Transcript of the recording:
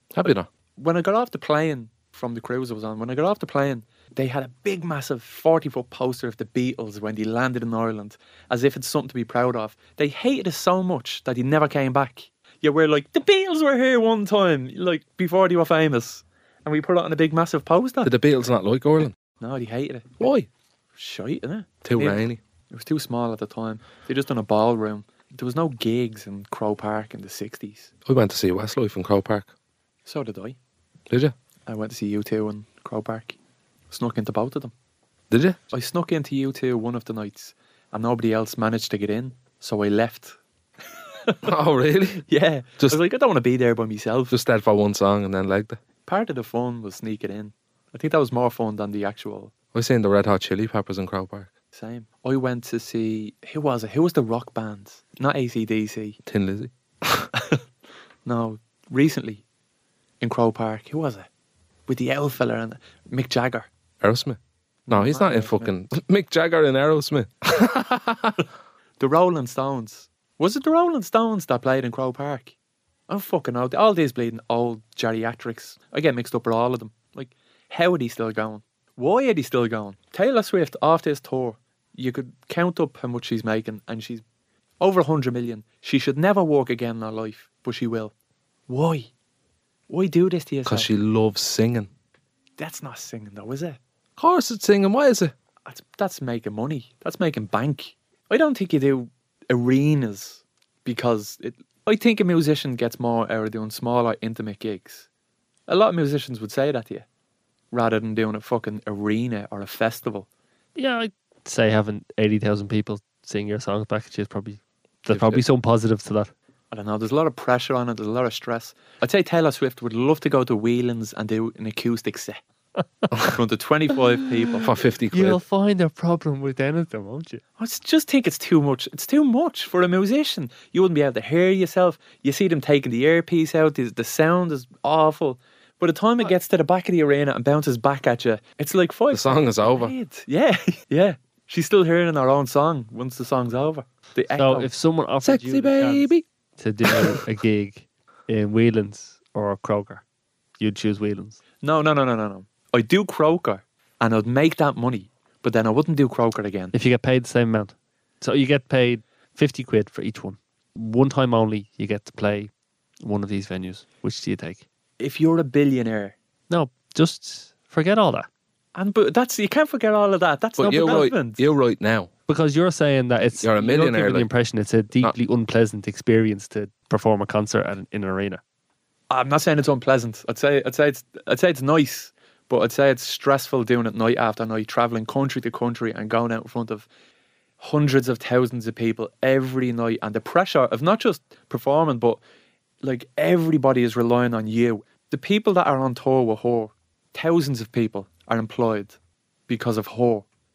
Happy not? When I got off the plane from the cruise I was on, when I got off the plane, they had a big, massive 40 foot poster of the Beatles when they landed in Ireland, as if it's something to be proud of. They hated us so much that he never came back. Yeah, we're like, the Beatles were here one time, like before they were famous. And we put it on a big, massive poster. Did the Beatles not like Ireland? No, they hated it. Why? Shite, innit? Too Yeah. rainy. It was too small at the time. They just done a ballroom. There was no gigs in Crow Park in the 60s. I went to see Westlife in Crow Park. So did I. Did you? I went to see U2 in Crow Park. Snuck into both of them. Did you? I snuck into U2 one of the nights and nobody else managed to get in, so I left. oh really? Yeah. Just- I was like, I don't want to be there by myself. Just stayed for one song and then legged it. Part of the fun was sneaking in. I think that was more fun than the actual I seen the Red Hot Chili Peppers in Crow Park. same. I went to see, who was it? Who was the rock band? Not ACDC. Tin Lizzy. No, recently in Crow Park. Who was it? With the owl fella and Mick Jagger. Aerosmith. No, he's not in fucking Mick Jagger in Aerosmith. The Rolling Stones. Was it the Rolling Stones that played in Crow Park? I'm fucking old. All these bleeding old geriatrics. I get mixed up with all of them. Like, how are they still going? Why are they still going? Taylor Swift, after this tour, you could count up how much she's making, and she's over 100 million. She should never walk again in her life, but she will. Why? Why do this to yourself? Because she loves singing. That's not singing, though, is it? Of course it's singing. Why is it? that's that's making money. That's making bank. I don't think you do arenas because it. I think a musician gets more out of doing smaller, intimate gigs. A lot of musicians would say that to you, rather than doing a fucking arena or a festival. Yeah, I'd say having 80,000 people sing your songs back at you is probably, there's If- probably some positives to that. I don't know. There's a lot of pressure on it. There's a lot of stress. I'd say Taylor Swift would love to go to Whelan's and do an acoustic set in front of 25 people. For 50 quid. You'll find a problem with anything, won't you? I s- just think Oh, it's too much. It's too much for a musician. You wouldn't be able to hear yourself. You see them taking the earpiece out. The, the sound is awful. By the time it gets to the back of the arena and bounces back at you, it's like The five. song is over. grand. Yeah, yeah. She's still hearing her own song once the song's over. The echo. So if someone offered you Sexy the chance baby. to do a gig in Whelan's or Kroger, you'd choose Whelan's. no, no, no, no, no, no. I do croaker, and I'd make that money, but then I wouldn't do croaker again. If you get paid the same amount. So you get paid 50 quid for each one. One time only, you get to play one of these venues. Which do you take? If you're a billionaire, No, just forget all that. and but that's you can't forget all of that. That's But not you're right, relevant. you're right now. Because you're saying that it's You're a millionaire, giving the like- impression it's a deeply unpleasant experience to perform a concert at, an- in an arena. I'm not saying it's unpleasant. I'd say I'd say it's I'd say it's nice, but I'd say it's stressful doing it night after night, traveling country to country and going out in front of hundreds of thousands of people every night, and the pressure of not just performing, but like everybody is relying on you. The people that are on tour with her, thousands of people are employed because of her.